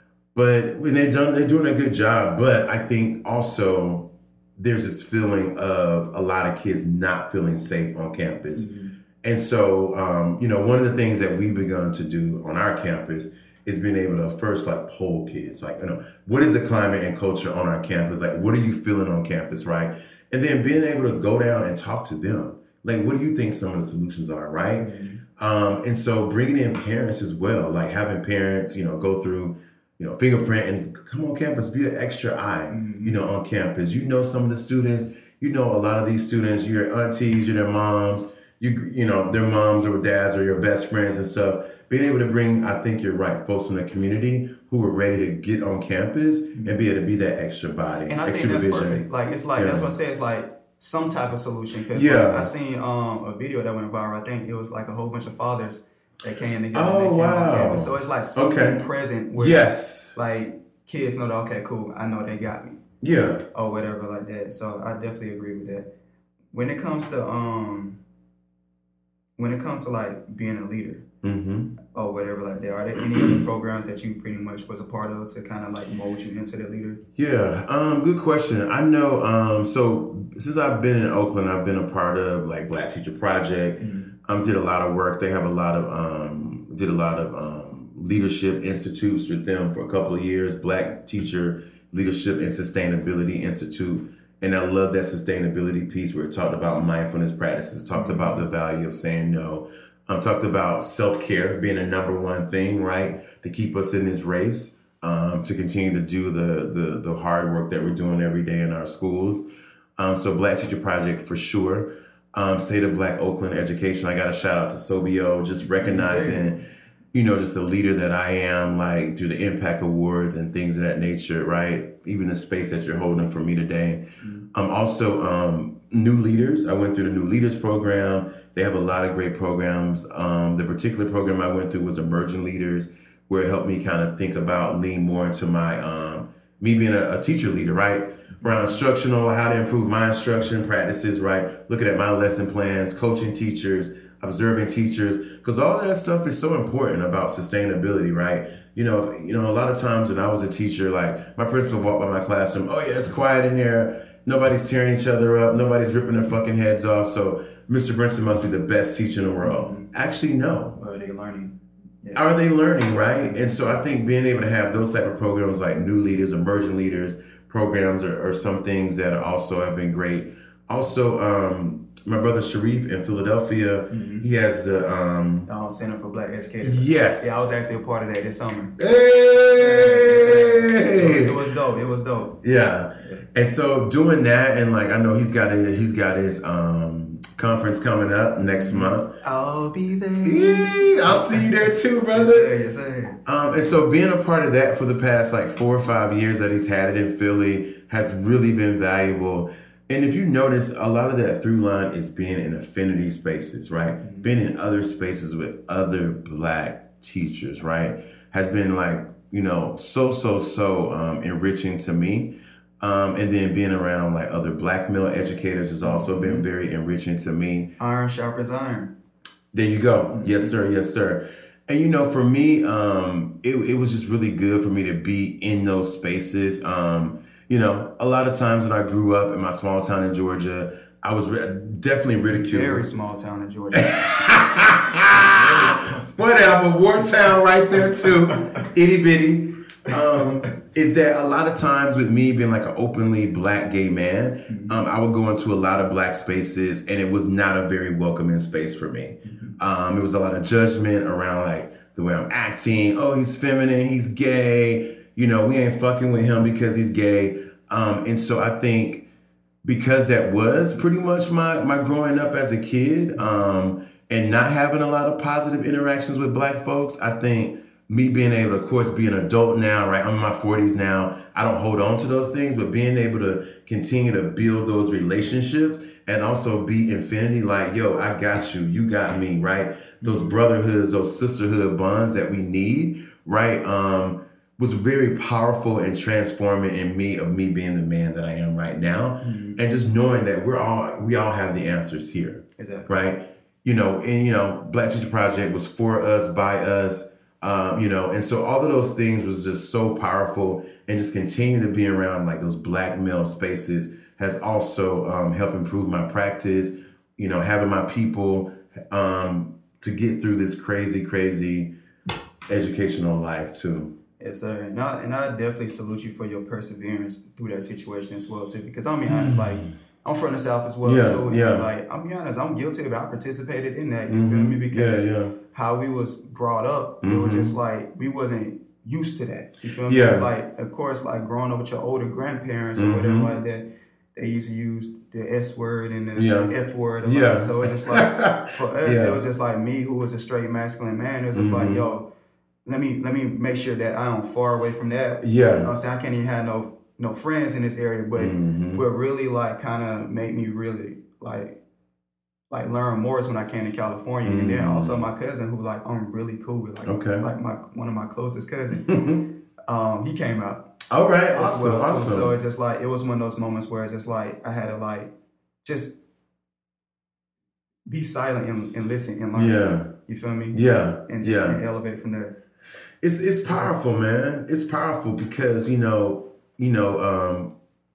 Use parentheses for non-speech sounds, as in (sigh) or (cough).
but when they're done, they're doing a good job. But I think also there's this feeling of a lot of kids not feeling safe on campus. And so, um, you know, one of the things that we've begun to do on our campus is being able to first like poll kids, like, you know, what is the climate and culture on our campus? Like, what are you feeling on campus, right? And then being able to go down and talk to them. Like, what do you think some of the solutions are, right? Um, and so bringing in parents as well, like having parents, you know, go through, you know, fingerprint and come on campus, be an extra eye, you know, on campus. You know some of the students, you know a lot of these students, your aunties, you're their moms, you you know, their moms or dads or your best friends and stuff. Being able to bring, I think you're right, folks from the community who are ready to get on campus and be able to be that extra body, And I think that's perfect. Like it's like that's what I say. It's like some type of solution. Because Yeah. I seen um, a video that went viral. I think it was like a whole bunch of fathers that came together. Oh, and they came wow. on campus. So it's like something Okay. present where Yes. like kids know that okay, cool. I know they got me Yeah. or whatever like that. So I definitely agree with that. When it comes to um, when it comes to like being a leader Mm-hmm. or whatever like that, are there any other programs that you pretty much was a part of to kind of like mold you into the leader? Yeah, um, good question. I know. Um, so since I've been in Oakland, I've been a part of like Black Teacher Project. Um, did a lot of work. They have a lot of um, did a lot of um, leadership institutes with them for a couple of years. Black Teacher Leadership and Sustainability Institute. And I love that sustainability piece where it talked about mindfulness practices, talked about the value of saying no, um, talked about self care being a number one thing, right, to keep us in this race, um, to continue to do the, the the hard work that we're doing every day in our schools. Um, so Black Teacher Project for sure. Um, State of Black Oakland Education. I got a shout out to Sobio, just recognizing, you know, just the leader that I am, like through the Impact Awards and things of that nature, right? Even the space that you're holding for me today. Um, also, um, new leaders. I went through the new leaders program. They have a lot of great programs. Um, the particular program I went through was Emerging Leaders, where it helped me kind of think about, lean more into my, um, me being a, a teacher leader, right? Around instructional, how to improve my instruction practices, right? Looking at my lesson plans, coaching teachers, observing teachers, because all that stuff is so important about sustainability, right? You know, you know, a lot of times when I was a teacher, like my principal walked by my classroom, oh yeah, it's quiet in here. Nobody's tearing each other up. Nobody's ripping their fucking heads off. So Mr. Brinson must be the best teacher in the world. Actually, no. Are they learning? Are they learning, right? And so I think being able to have those type of programs like new leaders, emerging leaders programs are, are some things that also have been great. Also, um, my brother Sharif in Philadelphia, Mm-hmm. he has the um, Um, Center for Black Educators. yes. Yeah, I was actually a part of that this summer. Hey! It was dope. It was dope. Yeah. And so doing that and like I know he's got a, he's got his um conference coming up next month. I'll be there. I'll see you there too, (laughs) Yes, brother. sir. Yes, sir. Um, and so being a part of that for the past like four or five years that he's had it in Philly has really been valuable. And if you notice, a lot of that through line is being in affinity spaces, right? Being in other spaces with other black teachers, right? Has been like, you know, so, so, so um, enriching to me. Um, and then being around like other black male educators has also been very enriching to me. Iron sharpens iron. There you go. Yes, sir. Yes, sir. And you know, for me, um, it, it was just really good for me to be in those spaces. Um, you know, a lot of times when I grew up in my small town in Georgia, I was ri- definitely ridiculed. Very small town in Georgia. (laughs) Whatever, War Town right there too. (laughs) Itty bitty. Um, is that a lot of times with me being like an openly black gay man, um, I would go into a lot of black spaces and it was not a very welcoming space for me. Um, it was a lot of judgment around like the way I'm acting. Oh, he's feminine, he's gay. You know, we ain't fucking with him because he's gay. Um, and so I think because that was pretty much my my growing up as a kid um, and not having a lot of positive interactions with black folks i think me being able to of course be an adult now right? I'm in my 40s now. I don't hold on to those things but being able to continue to build those relationships and also be infinity like yo i got you. You got me right? Those brotherhoods those sisterhood bonds that we need right um was very powerful and transforming in me of me being the man that I am right now, and just knowing that we're all we all have the answers here, Exactly. right? You know, and you know, Black Teacher Project was for us, by us, um, you know, and so all of those things was just so powerful, and just continuing to be around like those black male spaces has also um, helped improve my practice. You know, having my people um, to get through this crazy, crazy educational life too. Yes, sir. And I, and I definitely salute you for your perseverance through that situation as well too. Because I'll be honest, like I'm from the South as well Mm. Yeah, too. And yeah. like I'll be honest, I'm guilty of it. I participated in that. You feel me? Because Mm-hmm. yeah. How we was brought up, it was just like we wasn't used to that. You feel me? Yeah. It's like of course, like growing up with your older grandparents or whatever like that. They used to use the S word and the, Mm-hmm. Yeah. the F word. Yeah. lot. So it's just like (laughs) for us, Yeah. Mm-hmm. it was just like me who was a straight masculine man. It was just like, yo, let me let me make sure that I am far away from that. Yeah. You know what I'm saying? I can't even have no no friends in this area, but Mm-hmm. what really like kind of made me really like like learn more is when I came to California, and then also my cousin who like I'm really cool with, like Mm. Okay. like my one of my closest cousins. (laughs) um, he came out All right, awesome, well. awesome. So it's just like it was one of those moments where it's just like I had to like just be silent and, and listen and learn. yeah, You feel me? yeah, And just yeah. and elevate from there. It's it's powerful, man. It's powerful because you know, you know, um,